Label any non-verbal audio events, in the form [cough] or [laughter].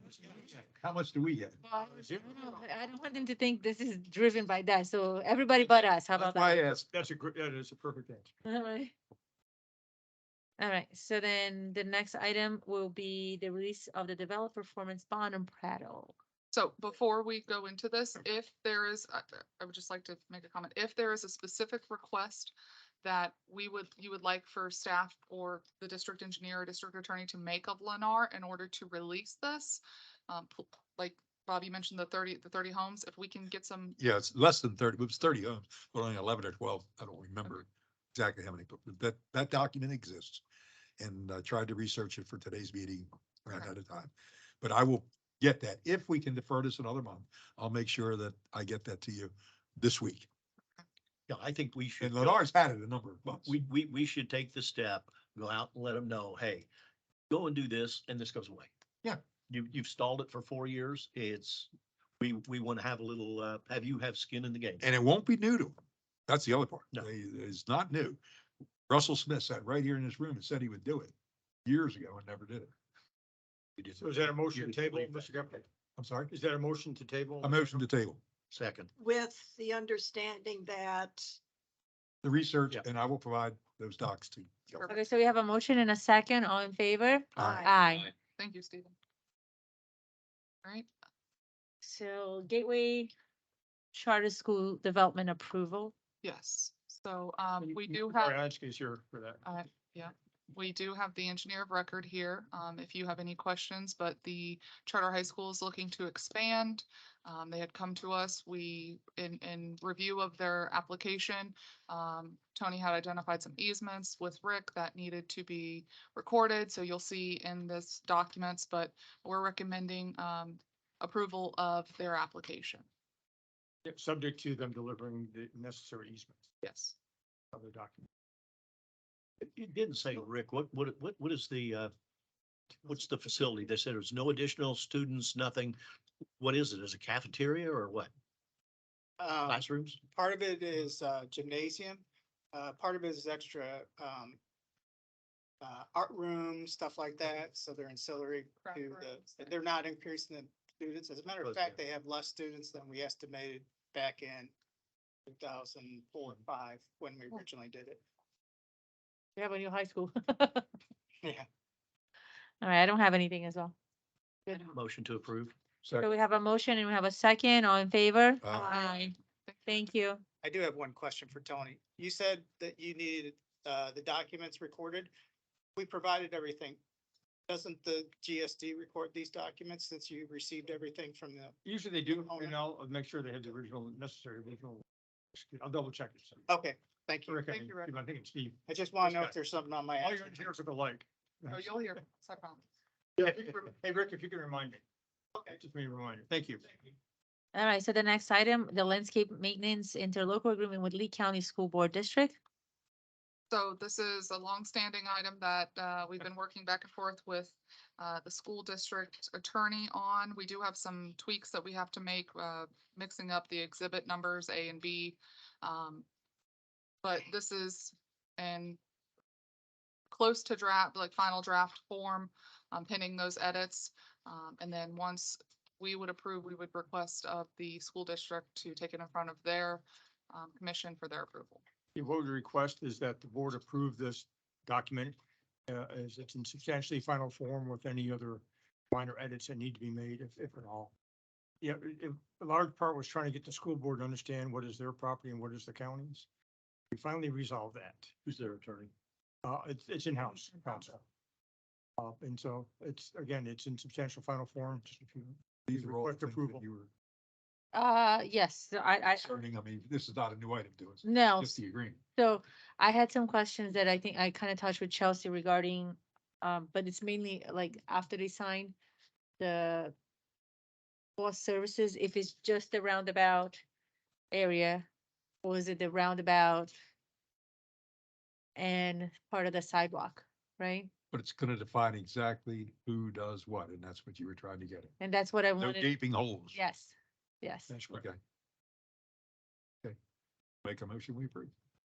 How much do we get? I don't know, I don't want them to think this is driven by that, so everybody but us, how That's about that? why I asked. That's a, gr- that is a perfect answer. [laughs] Alright. Alright, so then the next item will be the release of the developed performance bond on Prattle. So before we go into this, if there is, I- I would just like to make a comment, if there is a specific request that we would, you would like for staff or the district engineer, or district attorney to make of Lennar in order to release this, um, pl- like Bobby mentioned, the thirty, the thirty homes, if we can get some, Yeah, it's less than thirty, it was thirty homes, but only eleven or twelve. I don't remember exactly how many, but that, that document exists. And I tried to research it for today's meeting, ran Okay. out of time. But I will get that. If we can defer this another month, I'll make sure that I get that to you this week. Yeah, I think we should. And go- Lennar's had it a number of months. We, we, we should take the step, go out and let them know, hey, go and do this and this goes away. Yeah. You, you've stalled it for four years. It's, we, we want to have a little, uh, have you have skin in the game. And it won't be new to them. That's the other part. No. They- It's not new. Russell Smith sat right here in this room and said he would do it years ago and never did it. You just- So is that a motion you to table, leave that. Mr. Gephardt? I'm sorry, Is that a motion to table? a motion to table, Second, with the understanding that the research, Yeah. and I will provide those docs to. you. Okay, so we have a motion and a second, all in favor? Aye. Aye. thank you, Stephen. All right, So Gateway Charter School Development Approval. yes, so, um, we do have. Ariansky is here for that. Uh, yeah, we do have the engineer of record here, um, if you have any questions, but the charter high school is looking to expand. Um, they had come to us, we, in, in review of their application, um, Tony had identified some easements with Rick that needed to be recorded, so you'll see in this documents, but we're recommending, um, approval of their application, Yeah, Subject to them delivering the necessary easements yes. of the document. you didn't say, Rick, what, what, what, what is the, uh, what's the facility? They said there's no additional students, nothing. What is it? Is it cafeteria or what? Uh, Classrooms? part of it Mm-hmm. is, uh, gymnasium, uh, part of it is extra, um, uh, art room, stuff like that, so they're ancillary Mm-hmm. Craft to rooms the, and- they're not increasing the students, as a matter of Okay. fact, they have less students than we estimated back in two thousand four Mm-hmm. and five, when we Oh. originally did it. We have a new high school. [laughs] Yeah. Alright, I don't have anything as well. Good. Motion to approve. So we have a motion and we have a second, all in favor? um, Uh, Aye. Thank you. I do have one question for Tony. You said that you needed, uh, the documents recorded. We provided everything. Doesn't the GSD record these documents since you received everything from the Usually they do, Oh, and yeah. I'll make sure they have the original, necessary original. I'll double check it. so. Okay, Oh, thank you. Rick, I Thank you, Rick. I think it's Steve. I just want to know Okay. if there's something on my. All action. your engineers are alike. Oh, you'll hear, it's not a problem. [laughs] Yeah, if you can- Hey, Rick, if you can remind me. Okay. Just me a reminder. Thank you. Alright, so the next item, the landscape maintenance interlocal agreement with Lee County School Board District. So this is a longstanding item that uh, we've been working back and forth with uh, the school district attorney on. We do have some tweaks that we have to make, uh, mixing up the exhibit numbers A and B. Um, But this is in close to draft, like final draft form, um, pending those edits. Um, And then once we would approve, we would request of the school district to take it in front of their um, commission for their approval. Yeah, What we request is that the board approve this document uh, as it's in substantially final form with any other minor edits that need to be made, if, if at all. Yeah, it- it- a large part was trying to get the school board to understand what is their property and what is the county's. We finally resolved that. Who's their attorney? Uh, it's, it's in-house counsel. Uh, and so it's, again, it's in substantial final form, just if you, These are all the Request things that approval. You were Uh, yes, so I, I, concerning, I mean, this is not a new item to us, no, just the agreement. so I had some questions that I think I kind of touched with Chelsea regarding, um, but it's mainly like after they sign the bus services, if it's just the roundabout area, or is it the roundabout and part of the sidewalk, right? But it's gonna define exactly who does what, and that's what you were trying to get at. And that's what I No wanted. gaping holes. Yes, yes. that's correct. Okay. Okay. Make a motion, we approve.